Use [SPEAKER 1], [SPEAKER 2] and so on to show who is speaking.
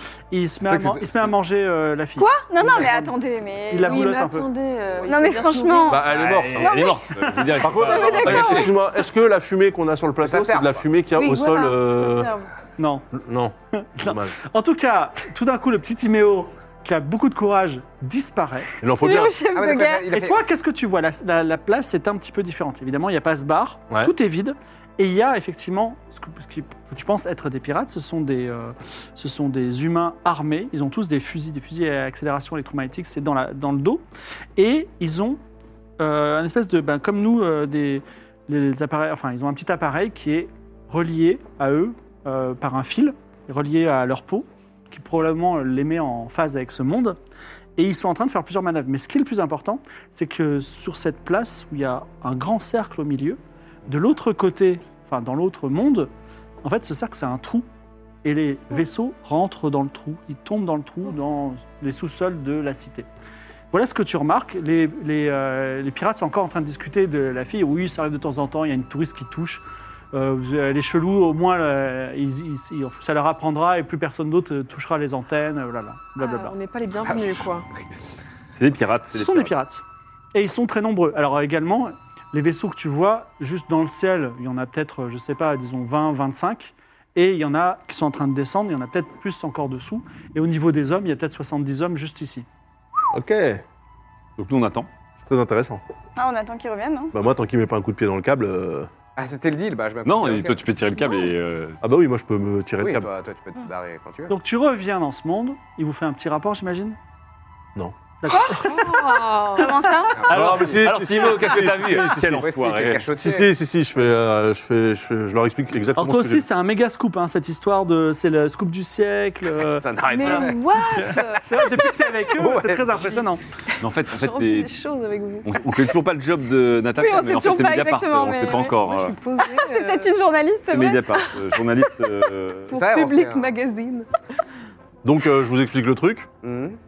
[SPEAKER 1] Il se met,
[SPEAKER 2] C'est
[SPEAKER 1] à,
[SPEAKER 2] vrai que
[SPEAKER 1] man-
[SPEAKER 2] c'est-
[SPEAKER 1] il se met à manger euh, la fille.
[SPEAKER 3] Quoi Non, non, mais
[SPEAKER 1] Il a-
[SPEAKER 3] attendez, mais.
[SPEAKER 1] il a- La
[SPEAKER 4] oui,
[SPEAKER 1] boulotte
[SPEAKER 4] mais
[SPEAKER 1] un peu.
[SPEAKER 4] attendez. euh, il
[SPEAKER 3] Non,
[SPEAKER 4] faut
[SPEAKER 3] mais
[SPEAKER 4] bien se
[SPEAKER 3] franchement.
[SPEAKER 5] Bah, elle est morte.
[SPEAKER 2] Elle, est morte. Je veux dire,
[SPEAKER 5] Par contre,
[SPEAKER 3] Non, mais
[SPEAKER 5] euh,
[SPEAKER 3] d'accord.
[SPEAKER 5] excuse-moi, est-ce que la fumée qu'on a sur le
[SPEAKER 6] Ça
[SPEAKER 5] plateau, c'est
[SPEAKER 6] sert,
[SPEAKER 5] de la
[SPEAKER 6] quoi.
[SPEAKER 5] fumée qu'il y a
[SPEAKER 4] nourrir.
[SPEAKER 5] au
[SPEAKER 4] Oui,
[SPEAKER 5] sol
[SPEAKER 4] voilà,
[SPEAKER 5] euh,
[SPEAKER 4] ça sert.
[SPEAKER 1] Non.
[SPEAKER 5] Non. Dommage.
[SPEAKER 1] En tout cas, tout d'un coup, le petit Timéo, qui a beaucoup de courage, disparaît.
[SPEAKER 5] Il en faut
[SPEAKER 3] Il est
[SPEAKER 5] bien.
[SPEAKER 3] au chef
[SPEAKER 6] Ah ouais,
[SPEAKER 3] de
[SPEAKER 6] d'accord,
[SPEAKER 3] guerre.
[SPEAKER 6] il a
[SPEAKER 1] Et
[SPEAKER 6] fait-
[SPEAKER 1] toi, qu'est-ce que tu vois la, la- la place est un petit peu différente. Évidemment, il n'y a pas ce bar.
[SPEAKER 5] Ouais.
[SPEAKER 1] Tout est vide. Et il y a effectivement ce que, ce qui- que tu penses être des pirates. Ce sont des, euh, ce sont des humains armés. Ils ont tous des fusils, des fusils à accélération électromagnétique. C'est dans, la- dans le dos. Et ils ont euh, un espèce de, ben, comme nous, euh, des, les appareils. Enfin, ils ont un petit appareil qui est relié à eux euh, par un fil, relié à leur peau, qui probablement les met en phase avec ce monde. Et ils sont en train de faire plusieurs manœuvres. Mais ce qui est le plus important, c'est que sur cette place où il y a un grand cercle au milieu, de l'autre côté, enfin dans l'autre monde, en fait ce cercle c'est un trou. Et les vaisseaux rentrent dans le trou, ils tombent dans le trou, dans les sous-sols de la cité. Voilà ce que tu remarques. Les, les, euh, les pirates sont encore en train de discuter de la fille. Oui, ça arrive de temps en temps, il y a une touriste qui touche. Euh, vous- euh, les chelous, au moins, euh, ils- ils- ils- ça leur apprendra et plus personne d'autre euh, touchera les antennes. euh, Blablabla.
[SPEAKER 4] Ah,
[SPEAKER 1] blablabla.
[SPEAKER 4] on n'est pas les bienvenus, quoi.
[SPEAKER 2] C'est des pirates.
[SPEAKER 1] Ce sont des pirates. Et ils sont très nombreux. Alors euh, également, les vaisseaux que tu vois, juste dans le ciel, il y en a peut-être, euh, je sais pas, disons 20, 25. Et il y en a qui sont en train de descendre, il y en a peut-être plus encore dessous. Et au niveau des hommes, il y a peut-être 70 hommes juste ici.
[SPEAKER 5] Ok. C'est
[SPEAKER 2] Donc nous on attend.
[SPEAKER 5] très intéressant.
[SPEAKER 3] Ah, on attend qu'ils reviennent, non
[SPEAKER 5] Bah moi, tant qu'il met pas un coup de pied dans le câble. euh,
[SPEAKER 6] Ah, c'était le deal, bah je m'appelle.
[SPEAKER 2] Non,
[SPEAKER 6] Ok.
[SPEAKER 2] et toi tu peux tirer le câble et. euh,
[SPEAKER 5] Ah bah oui, moi je peux me tirer
[SPEAKER 6] Oui,
[SPEAKER 5] le câble.
[SPEAKER 6] toi, toi, tu peux
[SPEAKER 3] Ah.
[SPEAKER 6] te barrer quand tu veux.
[SPEAKER 1] Donc tu reviens dans ce monde, il vous fait un petit rapport, j'imagine
[SPEAKER 4] Oh.
[SPEAKER 3] Comment ça
[SPEAKER 2] Alors,
[SPEAKER 5] Ah, mais si,
[SPEAKER 2] alors
[SPEAKER 5] si,
[SPEAKER 2] Timo,
[SPEAKER 5] si,
[SPEAKER 2] qu'est-ce que
[SPEAKER 5] si,
[SPEAKER 2] t'as
[SPEAKER 5] si,
[SPEAKER 2] vu
[SPEAKER 5] si, si,
[SPEAKER 2] Quel
[SPEAKER 6] Ouais, c'était
[SPEAKER 2] enfoiré
[SPEAKER 6] quelqu'un
[SPEAKER 5] Si,
[SPEAKER 6] choté.
[SPEAKER 5] si, si, si, je fais, euh, je fais, je, fais- je leur explique exactement.
[SPEAKER 1] Alors toi
[SPEAKER 5] ce que j'ai
[SPEAKER 1] aussi, c'est un méga scoop, hein, cette histoire de. C'est le scoop du siècle. euh,
[SPEAKER 6] Ça n'arrête pas.
[SPEAKER 4] Mais what
[SPEAKER 1] tu vois, Depuis que t'es avec eux, c'est
[SPEAKER 6] Ouais.
[SPEAKER 1] très impressionnant.
[SPEAKER 2] Mais en fait, en
[SPEAKER 4] J'ai
[SPEAKER 2] fait
[SPEAKER 4] envie
[SPEAKER 2] t'es-
[SPEAKER 4] des choses avec vous.
[SPEAKER 2] on on connaît toujours pas le job de Nathalie,
[SPEAKER 3] Oui, on sait
[SPEAKER 2] mais en fait
[SPEAKER 3] toujours
[SPEAKER 2] c'est
[SPEAKER 3] pas
[SPEAKER 2] Mediapart.
[SPEAKER 3] exactement,
[SPEAKER 2] On sait
[SPEAKER 3] mais-
[SPEAKER 2] pas encore.
[SPEAKER 4] Moi, je
[SPEAKER 2] euh,
[SPEAKER 4] suis posée.
[SPEAKER 3] C'est
[SPEAKER 4] euh,
[SPEAKER 3] peut-être une journaliste, c'est
[SPEAKER 2] C'est
[SPEAKER 3] vrai
[SPEAKER 2] Mediapart, euh, journaliste. euh,
[SPEAKER 4] pour
[SPEAKER 6] Ça, on
[SPEAKER 4] Public
[SPEAKER 6] sait, hein.
[SPEAKER 4] Magazine.
[SPEAKER 5] Donc euh, je vous explique le truc
[SPEAKER 6] Mhm.